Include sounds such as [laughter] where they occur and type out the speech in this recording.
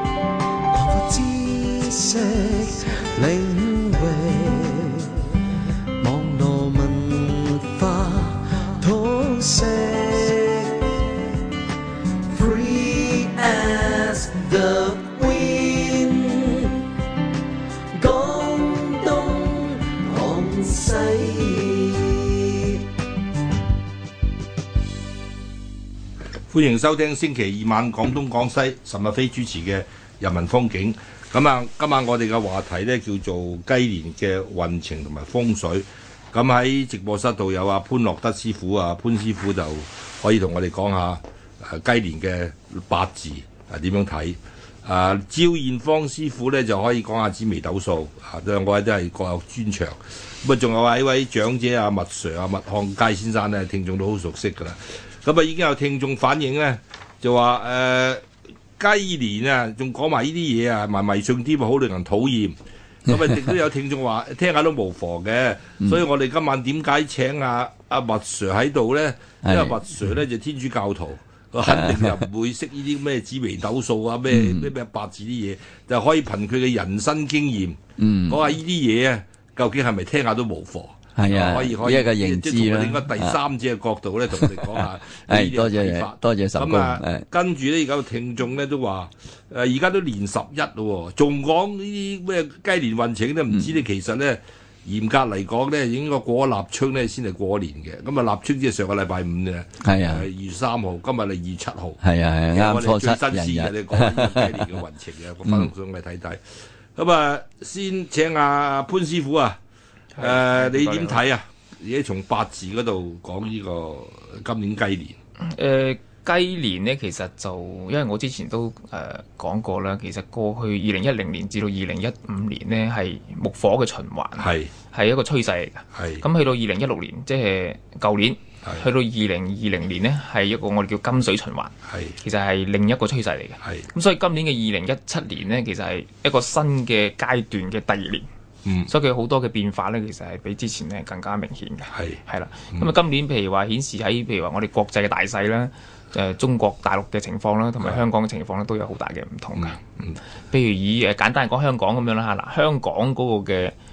擴闊知識領域，網絡文化通識，Free as the wind，講東講西。歡迎收聽星期二晚廣東廣西岑日飛主持嘅《人民風景》。咁啊，今晚我哋嘅話題呢，叫做雞年嘅運程同埋風水。咁喺直播室度有阿潘樂德師傅啊，潘師傅就可以同我哋講下誒雞年嘅八字啊點樣睇。啊，招燕芳師傅咧就可以講下紫微斗數，啊兩位都係各有專長。咁啊，仲有啊呢位長者啊麥 Sir 啊麥漢佳先生咧，聽眾都好熟悉㗎啦。咁啊，已經有聽眾反映咧，就話誒、呃雞年啊，仲講埋呢啲嘢啊，埋迷信啲咪好令人討厭。咁啊，亦都有聽眾話聽下都無妨嘅，所以我哋今晚點解請阿阿麥 Sir 喺度咧？因為係麥 Sir 咧就天主教徒，佢肯定就唔會識呢啲咩紫微斗數啊、咩咩咩八字啲嘢，就可以憑佢嘅人生經驗講下呢啲嘢啊，究竟係咪聽下都無妨？係啊可以可以，一個認知啦啊即係從我哋應該第三者嘅角度咧，同我哋講下呢 [laughs] 啲係多謝睇法多謝岑咁啊公，跟住咧而家個聽眾咧都話誒，而家都年十一咯喎，仲講呢啲咩雞年運程咧，唔知你其實咧。嚴格嚟講咧，應該過咗立春咧先係過年嘅。咁啊，立春即係上個禮拜五嘅，係 à, 啊二月三號，今日係二月七號。係啊係啊，啱我哋最錯新失鮮嘅人你日，講 [laughs] 呢個雞年嘅運程嘅，我翻上嚟睇睇。咁啊，先請阿潘師傅啊，誒、你點睇啊？而家從八字嗰度講呢個今年雞年，誒、呃雞年呢，其實就因為我之前都誒、呃、講過啦，其實過去二零一零年至到二零一五年呢，係木火嘅循環，係係一個趨勢嚟㗎。係咁去到二零一六年，即係舊年，係去到二零二零年呢，係一個我哋叫金水循環，係其實係另一個趨勢嚟嘅。係，咁所以今年嘅二零一七年呢，其實係一個新嘅階段嘅第二年，嗯所以佢好多嘅變化呢，其實係比之前呢更加明顯嘅。係係啦，嗯咁啊今年譬如話顯示喺譬如話我哋國際嘅大勢啦，誒、中國大陸嘅情況啦，嗯同埋香港嘅情況咧都有好大嘅唔同㗎。譬如以誒簡單嚟講香港咁樣啦嚇，嗱香港嗰個嘅